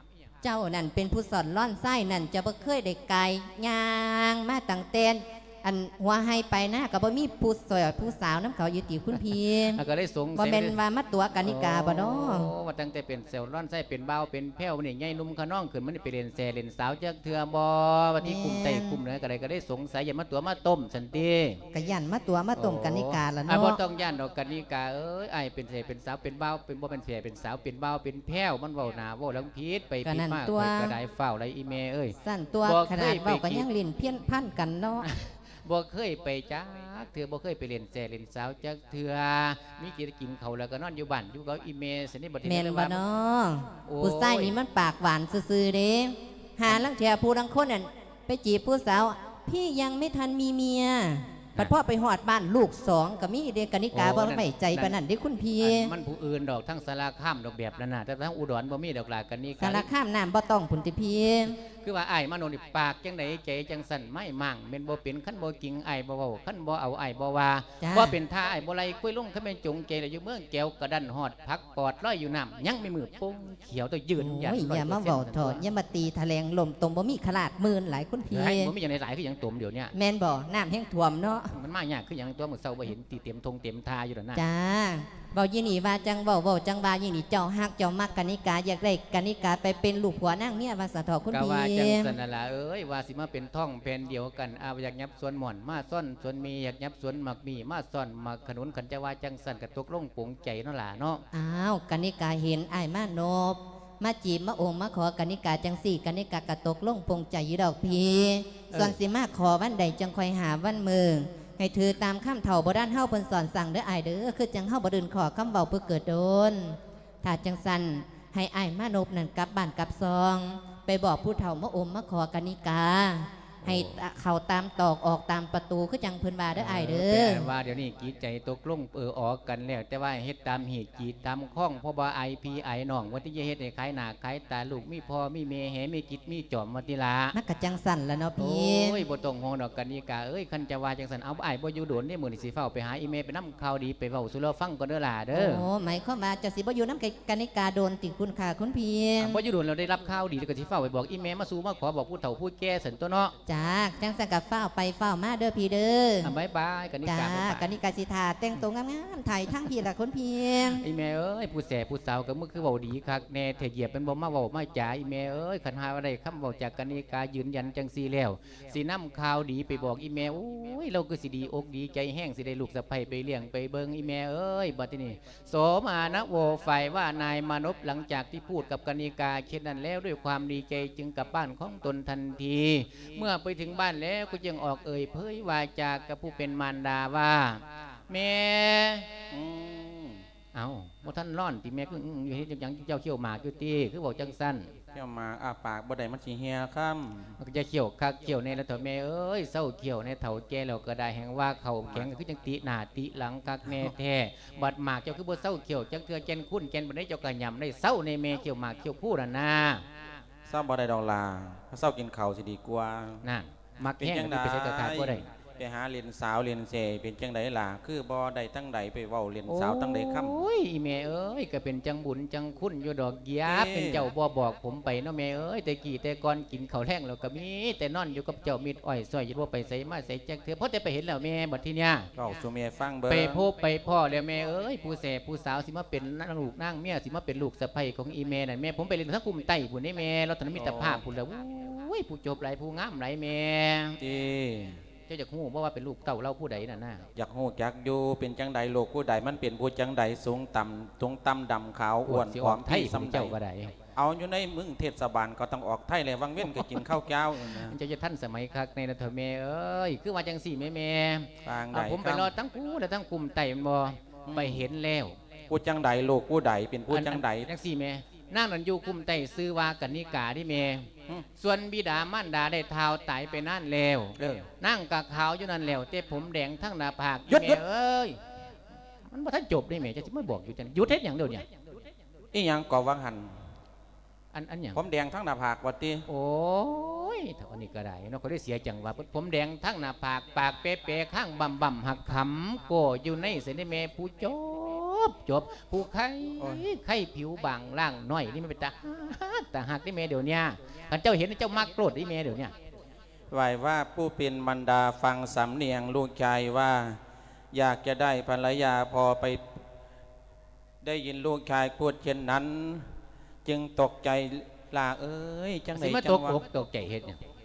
เจ้านั่นเป็นผู้สอนล่อนไส้นั่นจะบ่เคยได้ไกลยางมาตั้งเต้น อันหัวให้ไปหน้าก็บ่มีผู้สอยผู้สาวน้ำเขาอยู่ติคุณพี่อะก็ได้สงบ่สัยแม่นว่ามาตัวกนิกาบ่เนาะโอ้ว่าตั้งแต่เป็นเซลล์ร่อนไส้เป็นเบาวเป็นแพ้วนี่ใหญ่หนุ่มขน้องขึ้นมันนี่ไปเรียนแซ่เรียนสาวจักเทือบ่ว่าที่กลุ่มไตกลุ่มเหนือก็ได้ก็ได้สงสัยอย่ามาตัวมาต้มสันติก็ยันมาตัวมาต้มกนิกาละอะเนาะบ่ต้องย่านดอกกันนิกาเอ้ยไอ้ายเป็นแซ่เป็นสาวเป็นเบาวเป็นบ่เป็นแซ่เป็นสาวเป็นเบาวเป็นแพ้วมันเว้าหน้าเว้าหลังผิดไปผิดมากไปก็ได้เฝ้าไรอีเมเอ้ยสั้นตัวบ่ขนาดเคยไปเว้าก็กินยังลิ้นเพี้ยนพันกันเนาะ บ่เคยไปจักเทือบ่เคยไปเรียนแซ่เรียนสาวจักเทือมีกินกินเขาวแล้วก็นอนอยู่บ้านอยู่กับอีเมสนิทบ่แม่นเลยบ่ว่าเนาะโอ้ยผู้ชายนี่มันปากหวานซื่อๆเด้หาลังเทียผู้ลังคนนั่นไปจีบผู้สาว พี่ยังไม่ทันมีเมียปัดพ่อไปหอดบ้านลูกสองก็มีเด็กกนิกาบ่ไม่ใจปานนั้นเด้คุณพี่อันมันผู้อื่นดอกทั้งสารข้ามดอกแบบนั้นน่ะแต่ทั้งอุดรบ่มีดอกหลากกันนี่สารข้ามน้ำบ่ต้องผุนติพี่ คือว่าไอ้ายมโนนี่ปากจังไดใจจังสั่นไม่มั่งเป็นบ่เป็นขั้นบ่กิงไอ้ายบ่เว้าขั้นบ่เอาไอ้ายบ่ว่าจ้าบ่เป็นท่าไอ้ายบ่ไหลคุยลงเขาเป็นจงใจแล้วอยู่เมืองแก้วกระดันฮอดพักปอดลอยอยู่น้ำยังไม่มือโป้งเขียวตัวยืนยันโอ้ยอย่ามา100%เว้าถอดอย่ามาตีทะแลงลมตมบ่มีขลาดหมื่นหลายคุณพี่ไอ้บ่มีอย่างหลายๆคือหยังตมเดี๋ยวเนี้ยแม่นบ่น้ำแห้งท่วมเนาะมันมากยากคือหยังตัวมื้อเช้าบ่เห็นตีเต็มทงเต็มทาอยู่แล้วนะจ้า เบายี่นี่ว่าจังเบาเบาจังบายี่นี่เจ้าฮักเจ้ามักกนิกาอยากได้กนิกาไปเป็นลูกผัวนางเนี่ยว่าสะเถอคุณก็พี่ว่าจังสันนั่นล่ะเอ้ยว่าสิมาเป็นท่องแผ่นเดียวกันอาอยากยับสวนหม่อนมาซ่อนสวนมีอยากยับสวนหมักมีมาซ่อนหมักขนุนขันจะว่าจังสันกระตกลงปวงใจเนั่นล่ะเนาะอ้าวกนิกาเห็นอ้ายมานบมาจีบมาโองมาขอกนิกาจังสี่กนิกากระตกลงปงใจอยู่ดอกพีส่วนสิมาขอวันใดจังคอยหาวันมือ ให้ถือตามข้ามเถ่าบ่ด้านเฮาเพิ่นสอนสั่งเด้ออายเด้อคือจังเฮาบ่เดินขอคำเบาเพื่อเกิดโดนถ้าจังสันให้อ้ายมานบนั่นกลับบ้านกลับซอง ไปบอกผู้เฒ่ามาอมมาขอกนิกา ให้เข้าตามตอกออกตามประตูคือจังเพิ่นว่าเด้ออ้ายเด้อแต่ว่าเดี๋ยวนี้กีดใจตกลงเออออกกันแล้ว แต่ว่าเฮ็ดตามเหตุกีดตามข้องเพราะว่าไอพีไอน้องว่าที่จะเฮ็ดให้ขายหน้าขายตาลูกมีพ่อมีเมแหมีกิจมีจอมมาติลามักกะจังสันแล้วเนาะโอ้พี่ยบ่ต้องห่วงดอกกันนี่กาเอ้ยคันจะว่าจังสันเอาไอ้ายบ่อยู่โดนนี่มื้อนี้สิเฝ้าไปหาอีเมลไปนำข่าวดีไปเว้าสู่เราฟังก่อนเด้อล่ะเด้อโอ้หมายความว่าเจะสิบ่อยู่น้ำกันนิกาโดนติคุณค่ะคุณพี่บ่อยู่โดนเราได้รับข่าวดีแล้วก็สิเฝ้าไปบอกอีเมลมาสู่มาขอบอกผู้เฒ่าผู้แก่สันตัวเนาะจ้าจังสังกับฝ้าวไปฝ้าวมาเด้อพี่เด้ออะบ๊ายบายกันนี่จ้ากาบ๊ายบายกันนิกาสิทาแต่งตัวงามๆถ่ายทั้งพี่ละคุณพี่อีเมลเอ้ยผู้แสผู้สาวก็มึงคือเว้าดีคักแน่เถเหยียบเป็นบ่มาเว้ามาจ๋าอีเมลเอ้ยคันหาว่าได้คำเว้าจากกันนี่กายืนยันจังซี่แล้วสินำข่าวดีไปบอกอีเมลโอ้ยเราคือสิดีอกดีใจแห้งสิได้ลูกสะใภ้ไปเลี้ยงไปเบิ่งอีเมลเอ้ยบัดนี้โสมานะโวฝ่ายว่านายมานพหลังจากที่พูดกับกนิกาเช่นนั้นแล้วด้วยความดีใจจึงกลับบ้านของตนทันที เมื่อไปถึงบ้านแล้วก็จึงออกเอ่ยเผยวาจากับผู้เป็นมารดาว่า แม่อืมเอาบ่ท่านร้อนที่แม่คืออื้ออยู่เฮ็ดจังเจ้าเขี้ยวหมากอยู่ตีคือบอกจังสั้นเที่ยวมาอาปากบ่ได้มันสิเฮียค่มันก็จะเขี้ยวคักเขี้ยวในแล้วเถอะแม่เอ้ยเศร้าเขี้ยวในเถาแก่แล้วก็ได้แห่งว่าเขาแข็งก็คือจังติหน้าติหลังคักแน่แท้บัดหมากเจ้าคือบ่เศร้าเขี้ยวจังเทือแกนคุ้นแกนบ่ได้เจ้าก็ยำได้เศร้าในแม่เขี้ยวหมากเขี้ยวผู้น่ะนะำ เศร้าบ่ได้ดอกลาเศร้ากินเข่าวสิดีกว่า นั่นมักแห้งจังก็ไปใช้กระกาบ่ได้ ไปหาเรียนสาวเรียนเสเป็นจังไดล่ะคือบ่ได้ตั้งใดไปเว้าเรียนสาวตั้งใดค่ำโอ้ยอีแม่เอ้ยก็เป็นจังบุญจังคุณอยู่ดอกยาเอ๊ะเป็นเจ้าบ่บอกผมไปเนาะแม่เอ้ยแต่กี่แต่ก่อนกินข้าวแห้งแล้วก็มีแต่นอนอยู่กับเจ้ามิดอ้อยซอยอยู่บ่ไปใส่มาใส่จักเถือเพราะแต่ไปเห็นแล้วแม่บัดทีเนี้ยเว้าสู่แม่ฟังเบิ่งไปพบไปพ่อแล้วแม่เอ้ยผู้แสผู้สาวสิมาเป็นนางลูกนางเมียสิมาเป็นลูกสะใภ้ของอีแม่นั่นแม่ผมไปเรียนทั้งกลุ่มไต้ผู้นี่แม่เราตอนนั้นมีแต่ภาพผู้แล้วโอ้ยผู้จบหลายผู้งามหลายแม่ติ เจ้าจะฮู้บ่ว่าเป็นลูกเต้าเราผู้ใดน่ะนะอยากฮู้จักอยู่เป็นจังใดโลกผู้ใดมันเป็นผู้จังใดสูงต่ำสูงต่ำดำขาวอ้วนสิผอออมกไทยที่สำสำใดเจ้าก็ได้เอาอยู่ในมึงเทศบาลก็ต้องออกไทยเลยวังเว้นก็กินข้าวเจ้านั่นนะมันจะจะท่านสมัยคักในนะเถอะแม่เอ้ยคือว่าจังสี่แม่แม่ฟางเอาใดผมไปรอทั้งกูและทั้งกลุ่มไต่มันบ่ไปเห็นแล้วผู้จังใดโลกผู้ใดเป็นผู้จังใดจังสี่แม่นางนันอยู่กลุ่มไต่ซื้อว่ากันนิกาที่แม่อืม ส่วนบิดามารดาได้เท้าตายไปนั่นแล้วเออนั่งกะขาวอยู่นั่นแล้วแต่ผมแดงทั้งหน้าผากหยุดหยุแม่ดเอ้ยมันบ่ทันจบนี่แม่จะสิมาบอกอยู่จังหยุดเฮ็ดหยังเดี๋ยวเนี้อีหยังก่อวังหันอันอันหยังผมแดงทั้งหน้าผากวัดติโอ้ยเท่าอันนี้ก็ได้เนาะก็ได้เสียจังว่าผมแดงทั้งหน้าผากปากเป๊ะๆข้างบ่ำบ่ำหักขำโกอยู่ในเสนแม่ผู้จ บจบผู้ไข้ไข้ผิวบางล่างน้อยนี่มันเป็นตาฮักตาหักนี่แม่เดี๋ยวเนี้ยคันเจ้าเห็นเจ้ามักโกรธนี่แม่เดี๋ยวเนี้ยไหวว่าผู้เป็นบรรดาฟังสำเนียงลูกชายว่า อยากจะได้ภรรยาพอไป ได้ยินลูกชายพูดเช่นนั้น จึงตกใจลาเอ้ยจังไหนสิมาจัตงกว่าอกตกใจเฮ็ดเนี่ย